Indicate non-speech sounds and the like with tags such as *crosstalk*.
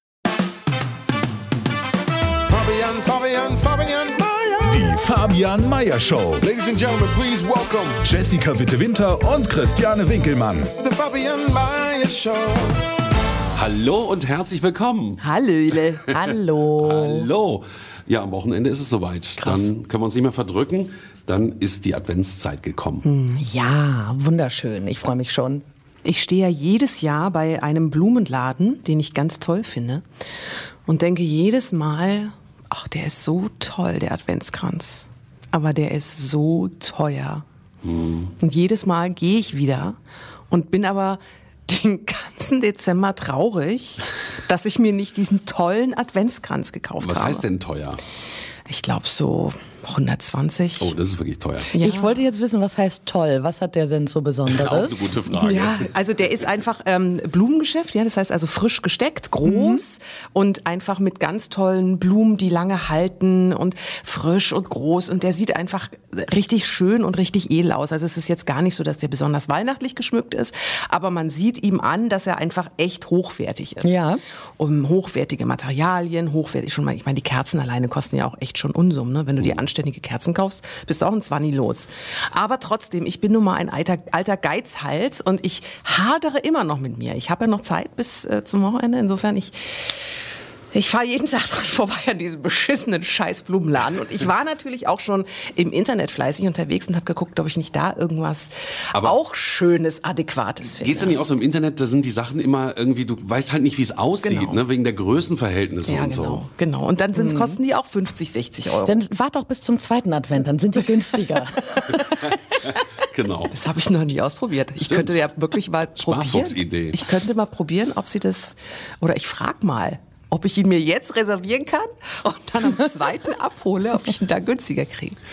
Fabian, Fabian, Fabian Meier. Die Fabian Meyer Show. Ladies and gentlemen, please welcome Jessica Witte Winter und Christiane Winkelmann. the Fabian Meier Show. Hallo und herzlich willkommen. Hallöle. Hallo. Hallo. Ja, am Wochenende ist es soweit. Krass. Dann können wir uns nicht mehr verdrücken. Dann ist die Adventszeit gekommen. Hm. Ja, wunderschön. Ich freue mich schon. Ich stehe ja jedes Jahr bei einem Blumenladen, den ich ganz toll finde, und denke jedes Mal, ach, der ist so toll, der Adventskranz. Aber der ist so teuer. Hm. Und jedes Mal gehe ich wieder und bin aber den *laughs* ganzen Dezember traurig, dass ich mir nicht diesen tollen Adventskranz gekauft Was habe. heißt denn teuer? Ich glaube so 120. Oh, das ist wirklich teuer. Ja. Ich wollte jetzt wissen, was heißt toll? Was hat der denn *laughs* so Auch eine Besonderes? gute Frage. *laughs* Ja, also der ist einfach ähm, Blumengeschäft, ja, das heißt also frisch gesteckt, groß Mhm. und einfach mit ganz tollen Blumen, die lange halten und frisch und groß und der sieht einfach richtig schön und richtig edel aus. Also es ist jetzt gar nicht so, dass der besonders weihnachtlich geschmückt ist, aber man sieht ihm an, dass er einfach echt hochwertig ist. Ja. Um hochwertige Materialien, hochwertig schon mal, ich meine, die Kerzen alleine kosten ja auch echt schon Unsummen, ne? Wenn du dir anständige Kerzen kaufst, bist du auch ein Zwanni los. Aber trotzdem, ich bin nun mal ein alter, alter Geizhals und ich hadere immer noch mit mir. Ich habe ja noch Zeit bis äh, zum Wochenende, insofern ich ich fahre jeden Tag dran *laughs* vorbei an diesem beschissenen Scheißblumenladen. Und ich war natürlich auch schon im Internet fleißig unterwegs und habe geguckt, ob ich nicht da irgendwas Aber- auch Schönes, Adäquates finde. Geht's denn nicht auch so im Internet? Da sind die Sachen immer irgendwie, du weißt halt nicht, wie es aussieht, Genau. ne? wegen der Größenverhältnisse ja, und genau, so. Mhm. genau. Und dann sind, kosten die auch 50, 60 Euro. Dann wart doch bis zum zweiten Advent, dann sind die günstiger. *laughs* Genau. das habe ich noch nie ausprobiert. Ich könnte ja *laughs* wirklich mal probieren. Sparfuchsidee. Ich könnte mal probieren, ob sie das oder ich frage mal, ob ich ihn mir jetzt reservieren kann und dann *laughs* am zweiten abhole, ob ich ihn dann günstiger kriege.